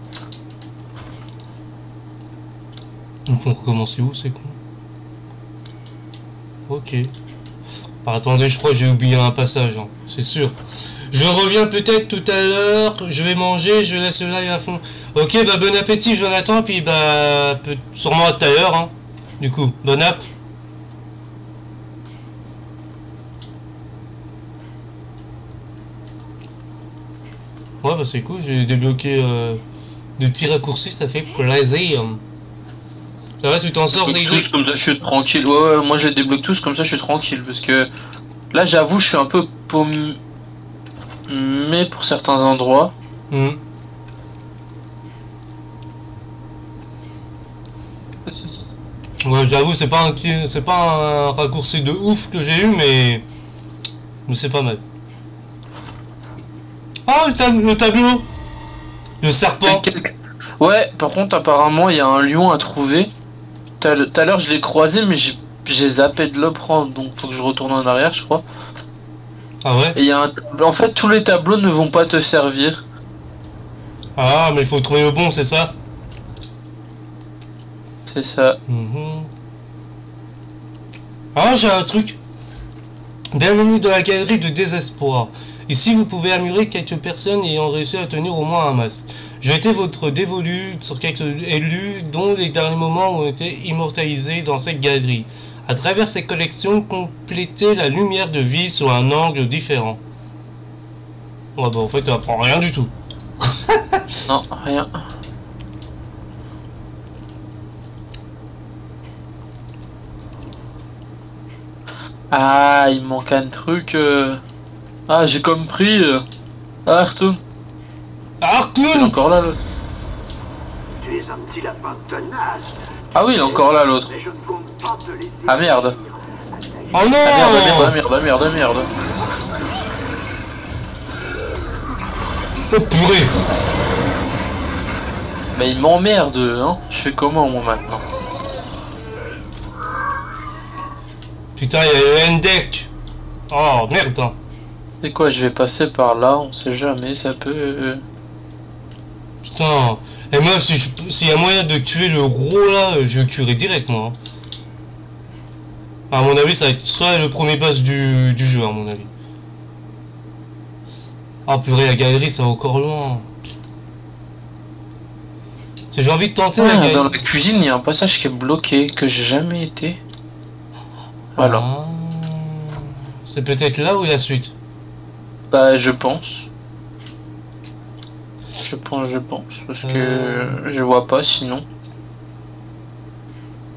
Il faut recommencer où, c'est con Ok. Bah, attendez, je crois que j'ai oublié un passage, hein, c'est sûr. Je reviens peut-être tout à l'heure, je vais manger, je laisse le live à fond. Ok, bah bon appétit Jonathan, puis bah peut- sûrement à tout à l'heure, hein. Du coup, bon app. Ouais, bah c'est cool, j'ai débloqué euh, des petits raccourcis, ça fait plaisir. Tu t'en sors, c'est tous comme ça, je suis tranquille. Ouais, ouais, moi je les débloque tous comme ça, je suis tranquille. Parce que là, j'avoue, je suis un peu paumé pour certains endroits. Hmm. Ouais, j'avoue, c'est pas un c'est pas un raccourci de ouf que j'ai eu, mais mais c'est pas mal. Ah, le, tab- le tableau, le serpent. Ouais, par contre, apparemment, il y a un lion à trouver. Tout à l'heure, je l'ai croisé, mais j'ai j'ai zappé de le prendre, donc faut que je retourne en arrière, je crois. Ah ouais? Et il y a un tableau- En fait, tous les tableaux ne vont pas te servir. Ah, mais il faut trouver le bon, c'est ça? C'est ça. Mhm. Ah, j'ai un truc. Bienvenue dans la galerie de désespoir. Ici, vous pouvez améliorer quelques personnes ayant réussi à tenir au moins un masque. Jetez votre dévolu sur quelques élus dont les derniers moments ont été immortalisés dans cette galerie. À travers ces collections, complétez la lumière de vie sur un angle différent. Ouais, bah en fait, tu apprends rien du tout. Non, rien. Ah, il manque un truc. euh. Ah, j'ai compris. euh. Ah. Il est Arthur encore là, l'autre. Tu es un petit lapin tenace. Ah oui, il est encore là, l'autre. Ah merde. Oh non Ah merde, ah merde, ah merde, ah merde. Oh purée Mais il m'emmerde, hein. Je fais comment, moi, maintenant? Putain, il y a le deck Oh merde hein. C'est quoi, je vais passer par là, on sait jamais, ça peut... Putain Et moi, si s'il y a moyen de tuer le gros là, je le tuerai direct moi. hein. À mon avis, ça va être soit le premier boss du, du jeu, à mon avis. Ah purée, la galerie, ça va encore loin. C'est j'ai envie de tenter la Ah, galerie. dans la cuisine, il y a un passage qui est bloqué, que j'ai jamais été. Voilà. Ah. C'est peut-être là où est la suite? Bah, je pense. Je pense, je pense. Parce que Euh. je vois pas sinon.